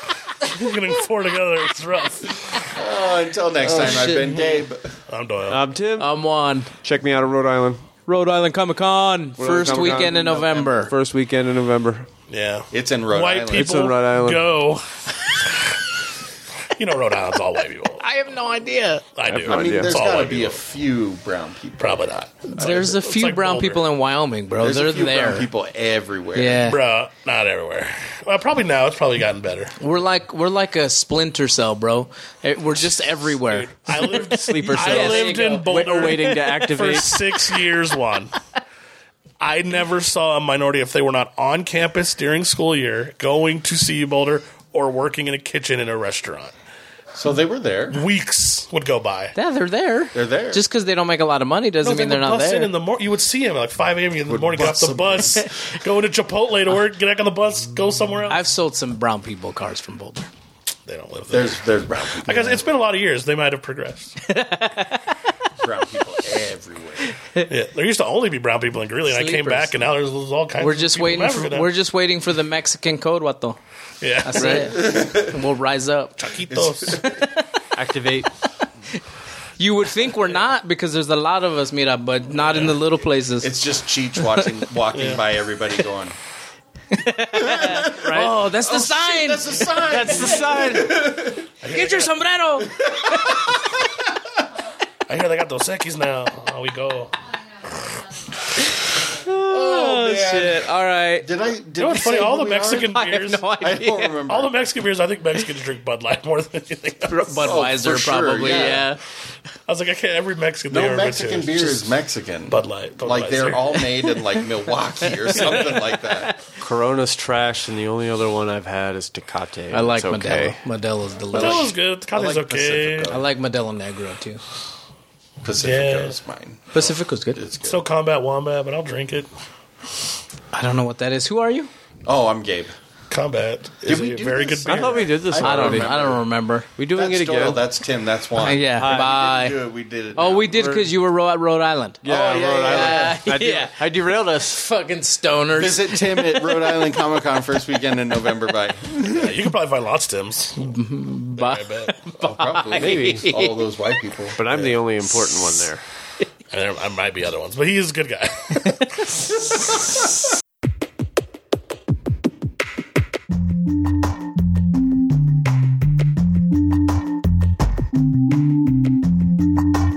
Getting four together is rough. oh, until next time i've shit. been dave I'm Doyle. I'm Tim. I'm on Check me out at Rhode Island. Rhode Island Comic Con first Comic-Con weekend in in November. First weekend in November. yeah. it's in rhode white island people It's in Rhode Island. go. you know, Rhode Island's all white people. I have no idea. I do. no i mean Yeah. there's It's all got to white be a people. few brown people Probably not, There's a it's few like brown Boulder. people in Wyoming, bro. There's They're a few there. brown people everywhere. Yeah, Bruh, Not everywhere. Well, probably now. It's probably gotten better. we're like we're like a splinter cell, bro. Eh, We're just everywhere. I lived Sleeper I cells. lived in Wait, Boulder waiting to for activate. six years. One. I never saw a minority if they were not on campus during school year, going to CU Boulder, or working in a kitchen in a restaurant. So they were there. Weeks would go by. Yeah, they're there. They're there. Just because they don't make a lot of money doesn't No, mean they they're would not bus there. In, in the mor- you would see him at like 5 a.m. in the Would morning, get off bust the him. bus, go to Chipotle to work, get back on the bus, go somewhere else. I've sold some brown people cars from Boulder. they don't live there. There's there's brown people. I guess it's been a lot of years. They might have progressed. brown people everywhere. yeah, there used to only be brown people in Greeley, and I came Sleepers. back, and now there's, there's all kinds. We're of just people waiting. in For, Africa now. we're just waiting for the Mexican code, Wato. yeah, That's it. We'll rise up. taquitos. Activate. You would think we're not because there's a lot of us, mira, but not in the little places. It's just Cheech watching walking by everybody going. oh, that's the sign. That's a sign. That's the sign. Get your sombrero. I hear they got those Equis now. Oh, we go. oh, man. Shit. All right. Did I? Did You know we what's funny? say All who the we are? Mexican I beers. have no I idea. don't remember. all the Mexican beers, I think Mexicans drink Bud Light more than anything else. Budweiser, Oh, for sure, probably. yeah. Yeah. I was like, I can't. Every Mexican beer no I went to Mexican is beer just is Mexican. Bud Light. Bud like Light, they're sorry. all made in like Milwaukee or something like that. Corona's trash, and the only other one I've had is Tecate. I like It's okay. Modelo. Modelo's delicious. That was good. The coffee's like okay. Pacifico. I like Modelo Negro too. Pacifico Yeah. is mine. Pacifico's good. It's good. So combat wombat, but I'll drink it. I don't know what that is. Who are you? oh, I'm Gabe. Combat is we a do very this? good I beer. thought we did this I I don't. already. remember. I don't remember. We doing that's it again? Doyle, that's Tim. That's Uh, Juan. yeah. Hi. We Bye. did it. We did it. Oh, we did because you were Ro- at Rhode Island. yeah, Oh, yeah, Rhode yeah, Island. yeah. I, de- Yeah. I derailed us. Fucking stoners. Visit Tim at Rhode Island Comic Con first weekend in November. Bye. Yeah, you can probably find lots of Tims. I Bye. bet. Oh, probably. Maybe. All those white people. But I'm the only important one there. And there, there might be other ones, but he is a good guy.